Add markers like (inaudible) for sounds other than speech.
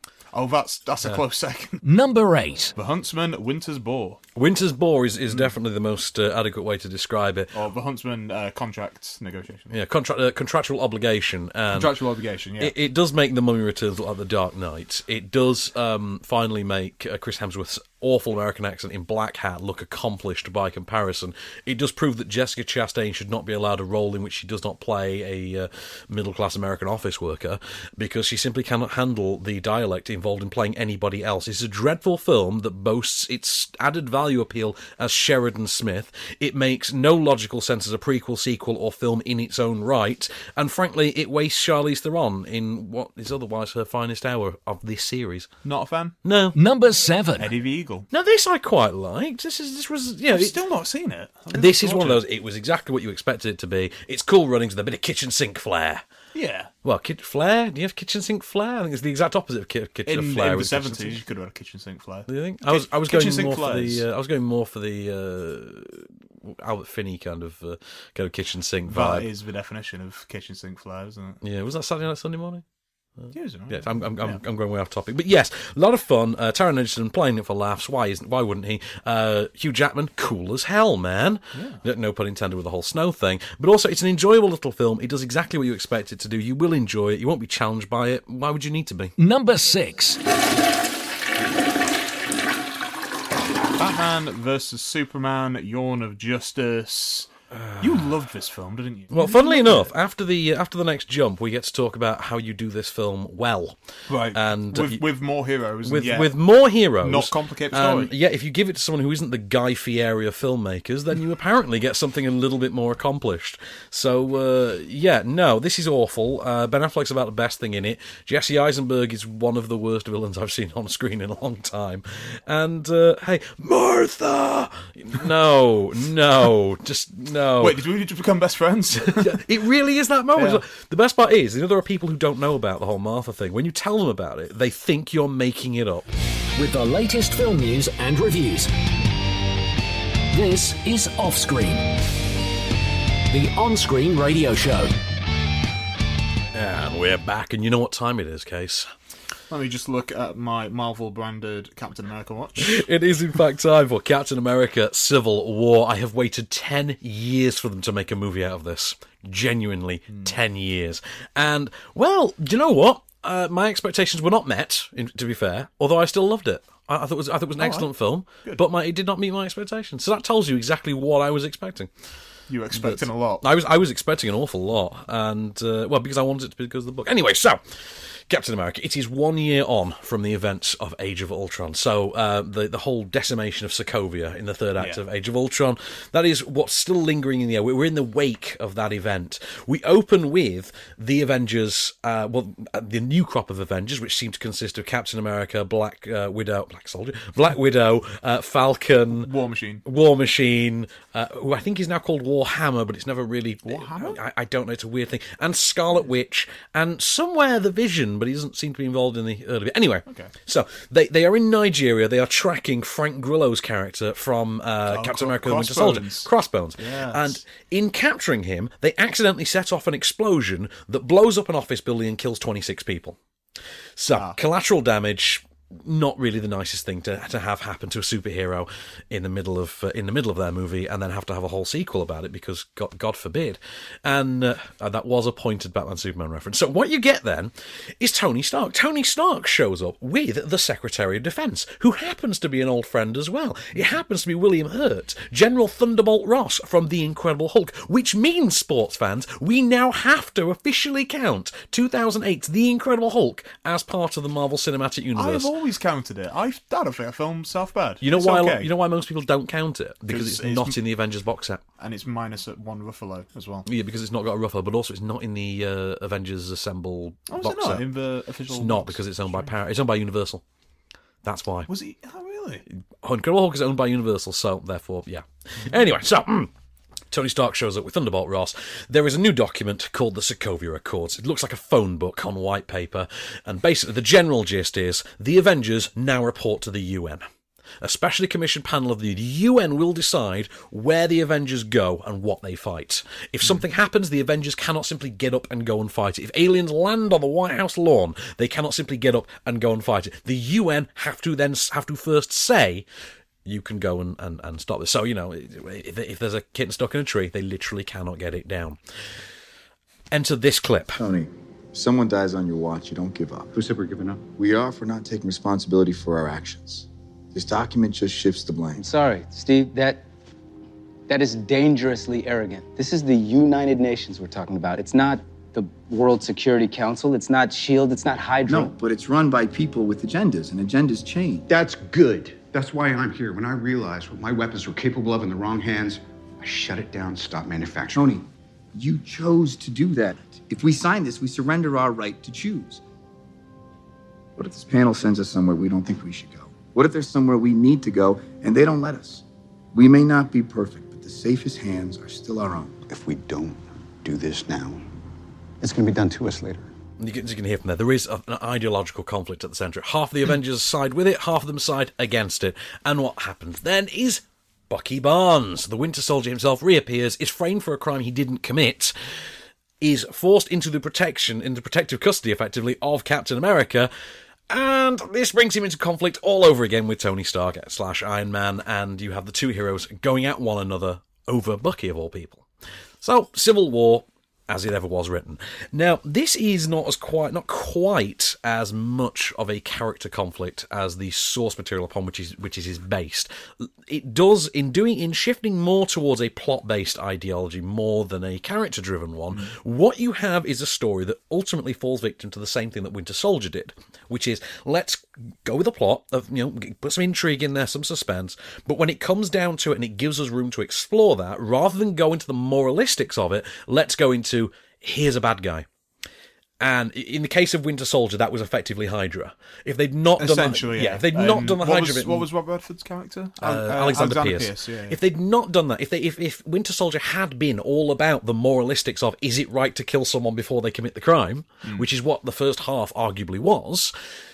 Oh, that's that's a close second. Number 8. The Huntsman, Winter's Boar, Winter's Bore is, Hmm. is definitely the most uh, adequate way to describe it. or the Huntsman uh, contract negotiation. Yeah, contract, uh, contractual obligation. And Contractual obligation, yeah. It, it does make The Mummy Returns look like The Dark Knight. It does um, finally make uh, Chris Hemsworth's awful American accent in Black Hat look accomplished by comparison. It does prove that Jessica Chastain should not be allowed a role in which she does not play a uh, middle class American office worker because she simply cannot handle the dialect involved in playing anybody else. It's a dreadful film that boasts its added value appeal as Sheridan Smith. It makes no logical sense as a prequel, sequel, or film in its own right, and frankly, it wastes Charlize Theron in what is otherwise her finest hour of this series. Not a fan. No. Number 7. Eddie the Eagle. Now this I quite liked. This is this was you know I've still not seen it. This is one of those. It was exactly what you expected it to be. It's cool runnings with a bit of kitchen sink flair. Yeah. Well, kit flair? Do you have kitchen sink flair? I think it's the exact opposite of ki- kitchen In, flair. in the seventies, you could have had a kitchen sink flare. Do you think? I was I was going more sink for the uh, I was going more for the uh, Albert Finney kind of uh, kind of kitchen sink vibe. is the definition of kitchen sink flare, isn't it? Yeah, was that Saturday night Sunday morning? Yeah, isn't? Yes, I'm, I'm, I'm, Yeah. I'm going way off topic, but yes, a lot of fun. Uh, Taron Egerton playing it for laughs. Why isn't? Why wouldn't he? Uh, Hugh Jackman, cool as hell, man. No- No pun intended with the whole snow thing, but also it's an enjoyable little film. It does exactly what you expect it to do. You will enjoy it. You won't be challenged by it. Why would you need to be? Number 6. Batman versus Superman, Yawn of Justice. (sighs) You loved this film, didn't you? Well, funnily enough, after the after the next jump, we get to talk about how you do this film well, right. and uh, with, you- with more heroes. with yeah, with more heroes, Not complicated story. yeah, if you give it to someone who isn't the Guy Fieri of filmmakers, then you (laughs) apparently get something a little bit more accomplished. So uh, yeah, no, this is awful. Uh, ben Affleck's about the best thing in it. Jesse Eisenberg is one of the worst villains I've seen on screen in a long time. And uh, hey, Martha, no, no, just no. Wait, did we just become best friends? (laughs) It really is that moment. Yeah. The best part is, you know, there are people who don't know about the whole Martha thing. When you tell them about it, they think you're making it up. With the latest film news and reviews. This is Offscreen, the on screen radio show. And we're back, and you know what time it is, Case? Let me just look at my Marvel branded Captain America watch. (laughs) It is, in fact, time for Captain America Civil War. I have waited 10 years for them to make a movie out of this. Genuinely, 10 years. And, well, do you know what? uh, my expectations were not met. In, to be fair, although I still loved it. I, I thought it was I thought it was an excellent film, but my, it did not meet my expectations. So that tells you exactly what I was expecting. You were expecting a lot. I was I was expecting an awful lot, and uh, well, because I wanted it to be because of the book. Anyway, so Captain America. It is one year on from the events of Age of Ultron. So uh, the the whole decimation of Sokovia in the third act Yeah. of Age of Ultron. That is what's still lingering in the air. We're in the wake of that event. We open with the Avengers. Uh, well, uh, the new crop of Avengers, which seem to consist of Captain America, Black uh, Widow, Black Soldier, Black Widow, uh, Falcon. War Machine. War Machine, uh, who I think is now called Warhammer, but it's never really. Warhammer? I, I don't know. It's a weird thing. And Scarlet Witch, and somewhere the Vision, but he doesn't seem to be involved in the early bit. Anyway, Okay. so they, they are in Nigeria. They are tracking Frank Grillo's character from uh, Oh, Captain America: The Winter Soldier, Crossbones. Yes. And in capturing him, they accidentally set off an explosion that blows up an office building and kills 26 people. So Ah. collateral damage, not really the nicest thing to to have happen to a superhero in the middle of uh, in the middle of their movie, and then have to have a whole sequel about it because God, God forbid. And uh, that was a pointed Batman Superman reference. So what you get then is Tony Stark. Tony Stark shows up with the Secretary of Defense, who happens to be an old friend as well. It happens to be William Hurt, General Thunderbolt Ross from The Incredible Hulk, which means sports fans, we now have to officially count 2008's The Incredible Hulk as part of the Marvel Cinematic Universe. Always counted it. I, I don't think a film's half bad. You know It's why? okay. You know why most people don't count it because it's, it's- not in the Avengers box set. and it's minus at one Ruffalo as well. Yeah, because it's not got a Ruffalo, but also it's not in the uh, Avengers Assemble Oh, is box it not set. in the official? It's not because it's owned by Par- It's owned by Universal. That's why. Was he? Oh, really? Incredible Hulk is owned by Universal, so therefore, yeah. Anyway, so. mm, Tony Stark shows up with Thunderbolt Ross. There is a new document called the Sokovia Accords. It looks like a phone book on white paper, and basically the general gist is the Avengers now report to the UN. A specially commissioned panel of the UN will decide where the Avengers go and what they fight. If something happens, the Avengers cannot simply get up and go and fight it. If aliens land on the White House lawn, they cannot simply get up and go and fight it. The UN have to then have to first say, you can go and, and, and stop this. So, you know, if, if there's a kitten stuck in a tree, they literally cannot get it down. Enter this clip. Tony, if someone dies on your watch, you don't give up. Who said we're giving up? We are for not taking responsibility for our actions. This document just shifts the blame. I'm sorry, Steve. That that is dangerously arrogant. This is the United Nations we're talking about. It's not the World Security Council. It's not Shield. It's not Hydra. No, but it's run by people with agendas, and agendas change. That's good. That's why I'm here. When I realized what my weapons were capable of in the wrong hands, I shut it down, stopped manufacturing. Tony, you chose to do that. If we sign this, we surrender our right to choose. What if this panel sends us somewhere we don't think we should go? What if there's somewhere we need to go and they don't let us? We may not be perfect, but the safest hands are still our own. If we don't do this now, it's going to be done to us later. You can, you can hear from there. There is a- an ideological conflict at the centre. Half the (clears throat) Avengers side with it, half of them side against it. And what happens then is Bucky Barnes, the Winter Soldier himself, reappears, is framed for a crime he didn't commit, is forced into the protection, into protective custody, effectively, of Captain America. And this brings him into conflict all over again with Tony Stark slash Iron Man, and you have the two heroes going at one another over Bucky of all people. So, Civil War, as it ever was written. Now, this is not as quite not quite as much of a character conflict as the source material upon which is which is, is based. It does in doing in shifting more towards a plot-based ideology more than a character-driven one. Mm. What you have is a story that ultimately falls victim to the same thing that Winter Soldier did, which is let's go with a plot of you know put some intrigue in there, some suspense, but when it comes down to it and it gives us room to explore that, rather than go into the moralistics of it, let's go into here's a bad guy. And in the case of Winter Soldier, that was effectively Hydra. If they'd not done Essentially, that, yeah. if they'd not Um, done the what Hydra was, bit, what was Rob Redford's character? uh, uh, Alexander, Pierce. yeah, yeah. If they'd not done that, if they if, if Winter Soldier had been all about the moralistics of is it right to kill someone before they commit the crime, Hmm. which is what the first half arguably was,